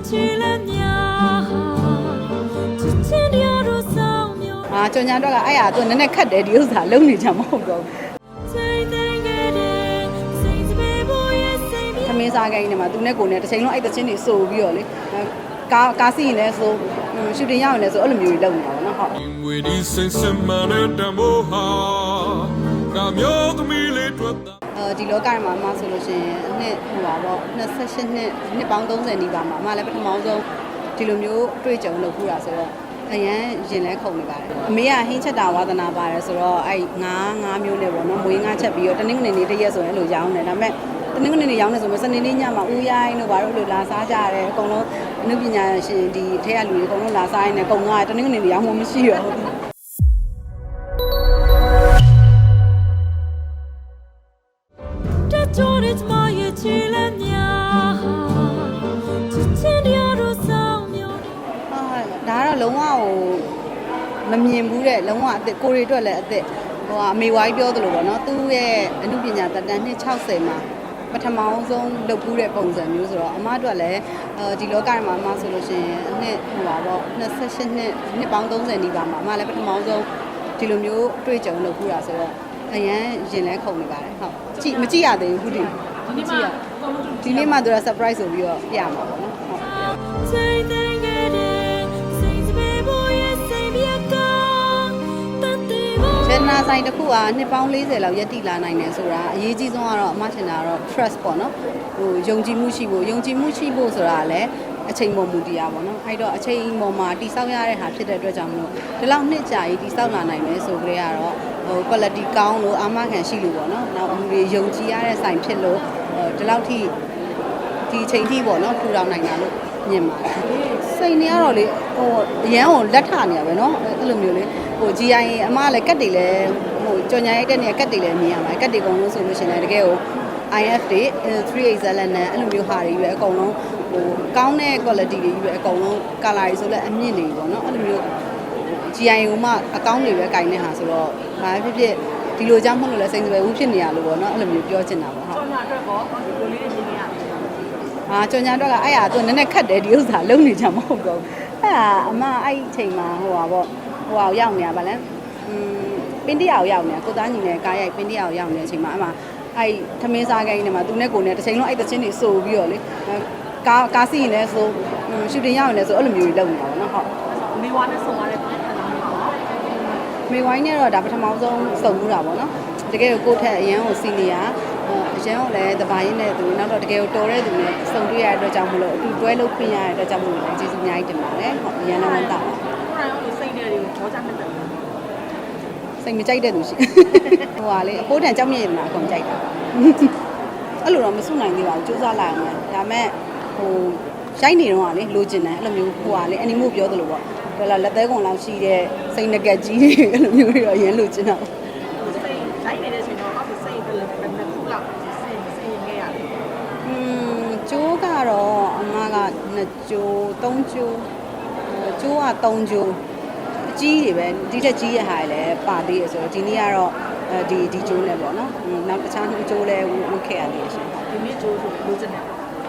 ကြော်ညာတော့ကအဲ့ဟာသူနည်းနည်းခတ်တယ်ဒီဥစ္စာလုံးနေကြမဟုတ်တော့ဘူးသမင်းစားခိုင်းနေမှာသူနဲ့ကိုနဲ့တစ်ချိန်လုံးအဲ့တချင်းတွေစိုးပြီးတော့လေကားကားစီးရင်လည်းဆိုရှူတင်ရအောင်လည်းဆိုအဲ့လိုမျိုးတွေလုပ်နေတာပေါ့နော်ဟုတ်ငွေဒီစင်စမနဲ့တမိုးဟာကမျိုးသမီးလေးတွေ့တာအဲဒီလောကမှာအမဆိုလို့ရှိရင်အနှစ်ဟိုပါပေါ့28နှစ်နှစ်ပေါင်း30နီးပါးမှာအမလည်းပထမဆုံးဒီလိုမျိုးအတွေ့အကြုံလုပ်ခူတာဆိုတော့ အရန်ရင်လဲခုန်နေပါတယ်အမေကဟင်းချက်တာဝါသနာပါတယ်ဆိုတော့အဲ့ငါးငါးမျိုးနဲ့ပေါ့နော်မွေးငါးချက်ပြီးတော့တနင်္ဂနွေနေ့တရက်ဆိုရင်အဲ့လိုရောင်းတယ်ဒါပေမဲ့တနင်္ဂနွေနေ့ရောင်းနေဆိုတော့စနေနေ့ညမှာဦးရိုင်းတို့ဘာလို့လို့လာစားကြရတယ်အကုန်လုံးအမှုပညာရှင်ဒီအထက်ကလူတွေအကုန်လုံးလာစားရင်းနဲ့အကုန်လုံးကတနင်္ဂနွေနေ့ရောင်းမှမရှိရော这昨日怎么也起了鸟？ ဒါကတော့လုံးဝဟိုမမြင်ဘူးတဲ့လုံးဝအစ်စ်ကိုရီအတွက်လည်းအစ်စ်ဟိုကအမေဝိုင်းပြောသလိုပေါ့နော်သူ့ရဲ့အမှုပညာတက်တန်းနှစ်60မှာပထမအောင်ဆုံးလုပ်ဘူးတဲ့ပုံစံမျိုးဆိုတော့အမအတွက်လည်းအဲဒီလောကမှာအမဆိုလို့ရှိရင်အနှစ်ဟိုပါပေါ့28နှစ်နှစ်ပေါင်း30နီးပါးမှာအမလည်းပထမအောင်ဆုံးဒီလိုမျိုးအတွေ့အကြုံလုပ်ဘူးတာဆိုတော့အရန်ရင်လဲခုန်နေပါတယ်ဟုတ်ကြည့်မကြည့်ရသေးဘူးခုဒီဒီနေ့မှဒီနေ့မှသူက surprise ဆိုပြီးတော့ပြမှာပေါ့နော်ဟုတ် ဆိုင်တစ်ခုကနှစ်ပေါင်း40လောက်ရပ်တည်လာနိုင်တယ်ဆိုတာအရေးကြီးဆုံးကတော့အမထင်တာတော့ trust ပေါ့နော်ဟိုယုံကြည်မှုရှိဖို့ယုံကြည်မှုရှိဖို့ဆိုတာလည်းအချိန်ပေါ်မူတရားပေါ့နော်အဲ့တော့အချိန်ပေါ်မှာတိဆောက်ရတဲ့ဟာဖြစ်တဲ့အတွက်ကြောင့်မလို့ဒီလောက်နှစ်ကြာကြီးတိဆောက်လာနိုင်တယ်ဆိုကြရတော့ဟို quality ကောင်းလို့အာမခံရှိလို့ပေါ့နော်နောက်အမှုတွေယုံကြည်ရတဲ့ဆိုင်ဖြစ်လို့ဒီလောက်ထိဒီအချိန်ထိပေါ့နော်ထူထောင်နိုင်တာလို့မြင်ပါတယ်စိတ်နေရတော့လေဟိုအရန်ကိုလက်ထနေရပဲနော်အဲ့လိုမျိုးလေး ဟို GI အမကလည်းကတ်တွေလည်းဟိုကြော်ညာရိုက်တဲ့နေရာကတ်တွေလည်းမြင်ရမှာကတ်တွေအကုန်လုံးဆိုလို့ရှရင်လည်းတကယ်ကို IF တွေ3 zelen နဲ့အဲ့လိုမျိုးဟာတွေရွယ်အကုန်လုံးဟိုကောင်းတဲ့ quality တွေရွယ်အကုန်လုံး color တွေဆိုလည်းအမြင့်တွေပေါ့နော်အဲ့လိုမျိုး GI ကိုမှအကောင်းတွေပဲကင်တဲ့ဟာဆိုတော့ဘာဖြစ်ဖြစ်ဒီလိုကြောင့်မဟုတ်လို့လဲစိတ်တွေဘူးဖြစ်နေရလို့ပေါ့နော်အဲ့လိုမျိုးပြောချင်တာပေါ့ဟုတ်ကြော်ညာအတွက်ကောဒီလိုလေးတွေမြင်နေရတယ်အာကြော်ညာတော့ကအဲ့ဟာသူနည်းနည်းခတ်တယ်ဒီဥစ္စာလုံးနေကြမဟုတ်တော့ဘူးအဲ့ဟာအမအဲ့ဒီအချိန်မှာဟိုပါပေါ့ ဟိုဟာရောက်နေရပါလဲอืมပင်းတရာကိုရောက်နေတာကိုသားညီနဲ့ကားရိုက်ပင်းတရာကိုရောက်နေတဲ့အချိန်မှာအမအဲ့ထမင်းစားခိုင်းနေမှာသူနဲ့ကိုနဲ့တစ်ချိန်လုံးအဲ့တချင်းတွေစိုးပြီးတော့လေကားကားစီးရင်လည်းဆိုရှူတင်ရအောင်လည်းဆိုအဲ့လိုမျိုးတွေလုပ်နေတာပေါ့နော်ဟုတ်နေဝါနဲ့ဆုံရတဲ့ပြန်လာမှာပေါ့မေဝိုင်းနဲ့တော့ဒါပထမဆုံးစုံမှုတာပေါ့နော်တကယ်ကိုကိုယ့်ထက်အရန်ကိုစီနီယာအရန်ကိုလည်းတပါရင်းနဲ့သူနောက်တော့တကယ်ကိုတော်တဲ့သူနဲ့စုံတွေ့ရတဲ့အတွက်ကြောင့်မလို့အတူတွဲလုပ်ခွင့်ရတဲ့အတွက်ကြောင့်မလို့လည်းကျေးဇူးအများကြီးတင်ပါတယ်ဟုတ်အရန်လည်းဝမ်းသာပါ ကိုယ်တိုင်ရောစိတ်နဲ့တွေကိုကြောကြမှတ်တယ်စိတ်မကြိုက်တဲ့သူရှိဟိုဟာလေအဖိုးတန်ကြောက်မြင့်နေတာအကုန်ကြိုက်တာအဲ့လိုတော့မစွနိုင်သေးပါဘူးစူးစမ်းလိုက်အောင်လည်းဒါမဲ့ဟိုရိုက်နေတော့ကလေလိုချင်တယ်အဲ့လိုမျိုးဟိုဟာလေအနီမို့ပြောသလိုပေါ့ဒါလာလက်သေးကုံလောက်ရှိတဲ့စိတ်ငကက်ကြီးတွေအဲ့လိုမျိုးတွေတော့အရင်လိုချင်တာပေါ့စိတ်လိုက်နေတဲ့အချိန်တော့အခုစိတ်ဘယ်လိုဘယ်လိုခုလောက်စိတ်စိတ်ရင်ခဲ့ရတယ်อืมကျိုးကတော့အမက2ကျိုး3ကျိုးအဲ ကျိုးက3ကျိုးအကြီးတွေပဲဒီထက်ကြီးရဟာလည်းပါသေးရဆိုတော့ဒီနေ့ကတော့အဲဒီဒီကျိုးနဲ့ပေါ့နော်อืมနောက်တခြားနှစ်ကျိုးလည်းဝတ်ခဲ့ရသေးတယ်ရှင်ဒီနေ့ကျိုးဆိုလိုချင်တယ်